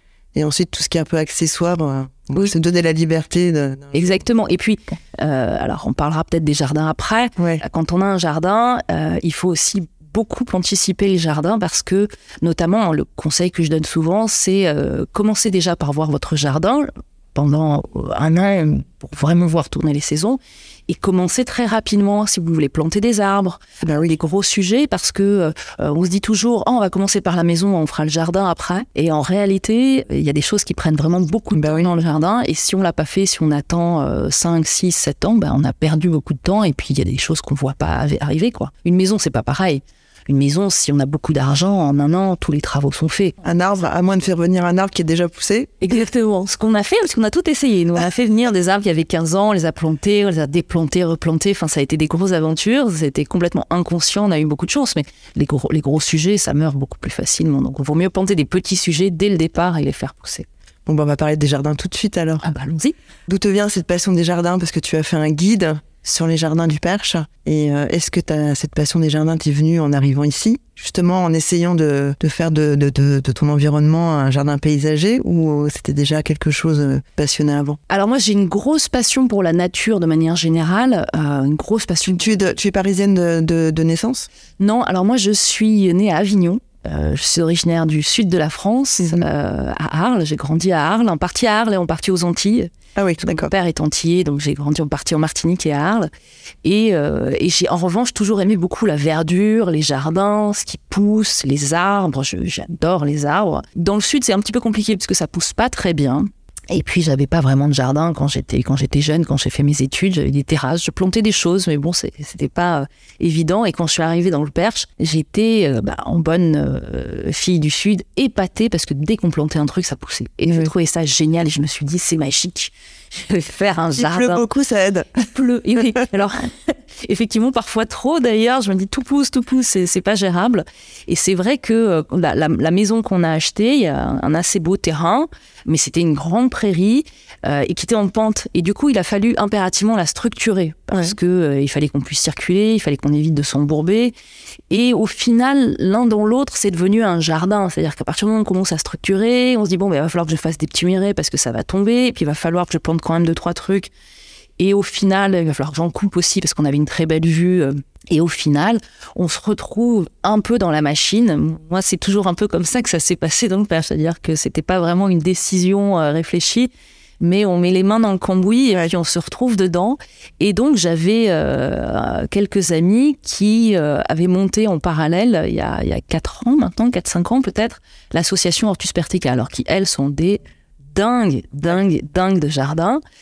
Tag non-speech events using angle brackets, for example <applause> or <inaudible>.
et ensuite tout ce qui est un peu accessoire, euh, Oui. se donner la liberté de. Exactement. Et puis, euh, alors on parlera peut-être des jardins après. Ouais. Quand on a un jardin, euh, il faut aussi beaucoup anticiper les jardins parce que, notamment, le conseil que je donne souvent, c'est euh, commencer déjà par voir votre jardin pendant un an pour vraiment voir tourner les saisons et commencer très rapidement si vous voulez planter des arbres, Bah oui. des gros sujets parce que euh, on se dit toujours oh, on va commencer par la maison, on fera le jardin après. Et en réalité, il y a des choses qui prennent vraiment beaucoup de Bah temps oui. dans le jardin. Et si on l'a pas fait, si on attend euh, 5, 6, 7 ans, ben, on a perdu beaucoup de temps. Et puis il y a des choses qu'on voit pas arri- arriver. quoi. Une maison, c'est pas pareil. Une maison, si on a beaucoup d'argent, en un an, tous les travaux sont faits. Un arbre, à moins de faire venir un arbre qui est déjà poussé. Exactement. Ce qu'on a fait, parce qu'on a tout essayé. Nous, on a fait venir des arbres qui avaient 15 ans, on les a plantés, on les a déplantés, replantés. Enfin, ça a été des grosses aventures. C'était complètement inconscient. On a eu beaucoup de chance, mais les gros, les gros sujets, ça meurt beaucoup plus facilement. Donc, il vaut mieux planter des petits sujets dès le départ et les faire pousser. Bon, bah, on va parler des jardins tout de suite alors. Ah bah allons-y. D'où te vient cette passion des jardins? Parce que tu as fait un guide sur les jardins du Perche. Et euh, est-ce que t'as- cette passion des jardins t'est venue en arrivant ici Justement en essayant de, de faire de, de- de- de ton environnement un jardin paysager ou c'était déjà quelque chose euh, passionné avant? Alors moi j'ai une grosse passion pour la nature de manière générale, euh, une grosse passion. tu es, de- tu es parisienne de, de- de naissance? Non, alors moi je suis née à Avignon. Euh, je suis originaire du sud de la France, Mhm. euh, à Arles. J'ai grandi à Arles, en partie à Arles et en partie aux Antilles. Ah oui, Mon d'accord. père est antillais, donc j'ai grandi en partie en Martinique et à Arles. Et, euh, et j'ai en revanche toujours aimé beaucoup la verdure, les jardins, ce qui pousse, les arbres. J'adore les arbres. Dans le sud, c'est un petit peu compliqué parce que ça pousse pas très bien. Et puis j'avais pas vraiment de jardin quand j'étais quand j'étais jeune, quand j'ai fait mes études, j'avais des terrasses, je plantais des choses, mais bon c'était pas euh, évident. Et quand je suis arrivée dans le Perche, j'étais euh, bah, en bonne euh, fille du sud, épatée parce que dès qu'on plantait un truc, ça poussait. Et je trouvais ça génial et je me suis dit c'est magique. <laughs> Je vais faire un Il jardin pleut beaucoup, ça aide. pleut. Et oui, <laughs> alors, <laughs> effectivement, parfois trop d'ailleurs. Je me dis tout pousse, tout pousse, c'est, pas gérable. Et c'est vrai que euh, la, la- la maison qu'on a achetée, il y a un assez beau terrain, mais c'était une grande prairie euh, et qui était en pente. Et du coup, il a fallu impérativement la structurer parce Ouais. que euh, il fallait qu'on puisse circuler, il fallait qu'on évite de s'embourber. Et au final, l'un dans l'autre, c'est devenu un jardin. C'est-à-dire qu'à partir du moment où on commence à structurer, on se dit bon, ben, il va falloir que je fasse des petits murets parce que ça va tomber. Et puis il va falloir que je plante quand même deux trois trucs. Et au final, il va falloir que j'en coupe aussi parce qu'on avait une très belle vue. euh, Et au final, on se retrouve un peu dans la machine. Moi, c'est toujours un peu comme ça que ça s'est passé dans le père. C'est-à-dire que c'était pas vraiment une décision réfléchie, mais on met les mains dans le cambouis et puis on se retrouve dedans. Et donc, j'avais euh, quelques amis qui euh, avaient monté en parallèle, il y a, il y a 4 ans maintenant, 4-5 ans peut-être, l'association Hortus Pertica, alors qui, elles, sont des dingues, dingues, dingues de jardin.